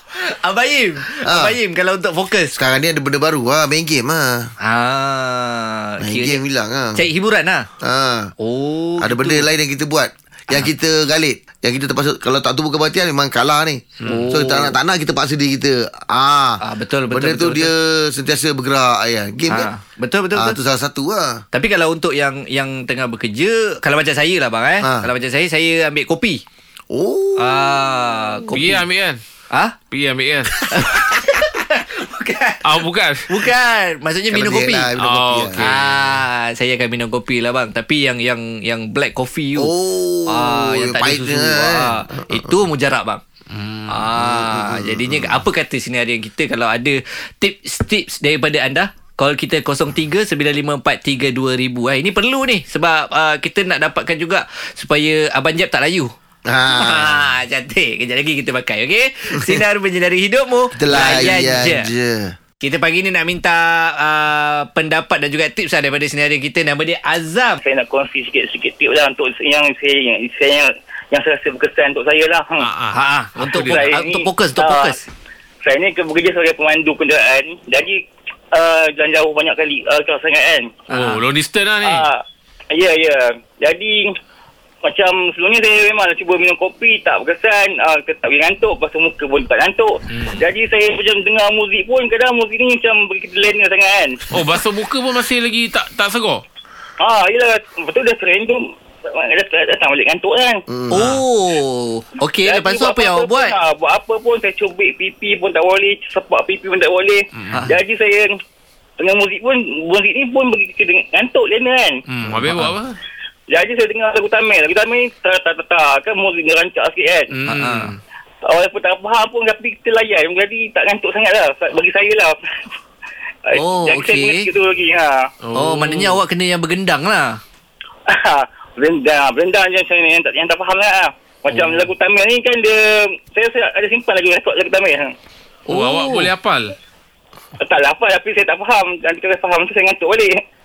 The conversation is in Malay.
Abayim Ah. Abayim kalau untuk fokus Sekarang ni ada benda baru ha, Main game ha. Ah, Main kira game hilang ha. Cari hiburan lah ha. Oh Ah. Ada benda lain yang kita buat Yang kita galit Yang kita terpaksa Kalau tak tu kebatian Memang kalah ni hmm. So tak nak, tak nak kita paksa diri kita Ah, ah, betul, betul, betul, Benda tu betul. dia Sentiasa bergerak ayah. Game Ah, kan betul, betul, Ah, betul. Itu salah satu lah Tapi kalau untuk yang yang tengah bekerja Kalau macam saya lah bang eh Ah. Kalau macam saya Saya ambil kopi Oh Ah, Pergi Kopi ambil kan. Ah? Pergi ambil kan. Bukan ah bukan. Bukan Maksudnya Kalau minum dia kopi lah, Oh, Minum kopi okey. lah. Ah, saya akan minum kopi lah bang. Tapi yang yang yang black coffee tu. Oh, Ah, yang tak ada pahitnya susu. kan. Ah, itu mujarab bang. Ah, jadinya apa kata sinarian kita kalau ada tips-tips daripada anda? Call kita 03-9543-2000 eh, Ini perlu ni Sebab uh, kita nak dapatkan juga Supaya Abang Jeb tak layu ah. Ah. Cantik Kejap lagi kita pakai okay? Sinar menyinari hidupmu Kita layan je, kita pagi ni nak minta uh, pendapat dan juga tips lah daripada senario kita. Nama dia Azam. Saya nak kongsi sikit-sikit tip lah untuk yang saya yang, saya yang, yang saya rasa berkesan untuk saya lah. Ah, Hmm. ah. Ha, untuk Apa dia? fo- Saya untuk ni, fokus, untuk ah, fokus. Saya ni ke- bekerja sebagai pemandu kenderaan. Jadi uh, jalan jauh banyak kali uh, kalau sangat kan. Oh, long distance lah ni. Ah, ya, ya. Jadi macam sebelum ni saya memang dah cuba minum kopi tak berkesan uh, tak boleh ngantuk pasal muka pun tak ngantuk Hmm. jadi saya macam dengar muzik pun kadang muzik ni macam bagi kita lena sangat kan Oh, basuh muka pun masih lagi tak tak segar. ah yelah lepas tu dah trend tu dah datang balik ngantuk kan Oh, Hmm. okey. Jadi, Lepas tu apa yang awak pun, buat? ah, buat apa pun saya cubit pipi pun tak boleh sepak pipi pun tak boleh Hmm. Ah. jadi saya dengan muzik pun muzik ni pun bagi kita dengar- ngantuk lena kan Ya, Hmm, habis buat apa? Jadi saya dengar lagu Tamil. Lagu Tamil ni tak tak tak ta, kan muzik dia rancak sikit kan. Hmm. Hmm. Ha. Walaupun tak faham pun tapi kita layan. Jadi tak ngantuk sangat lah. Bagi saya lah. Oh, Jadi okey. saya mengerti tu lagi. Ha. Oh, maknanya awak kena yang bergendang lah. Berendang. Berendang Ha. je macam ni yang tak, yang tak faham lah. Macam Oh. lagu Tamil ni kan dia... Saya, saya ada simpan lagu rekod lagu Tamil. ha. Oh, awak boleh hafal. Tak lah apa tapi saya tak faham. Nanti kalau faham tu saya ngantuk balik.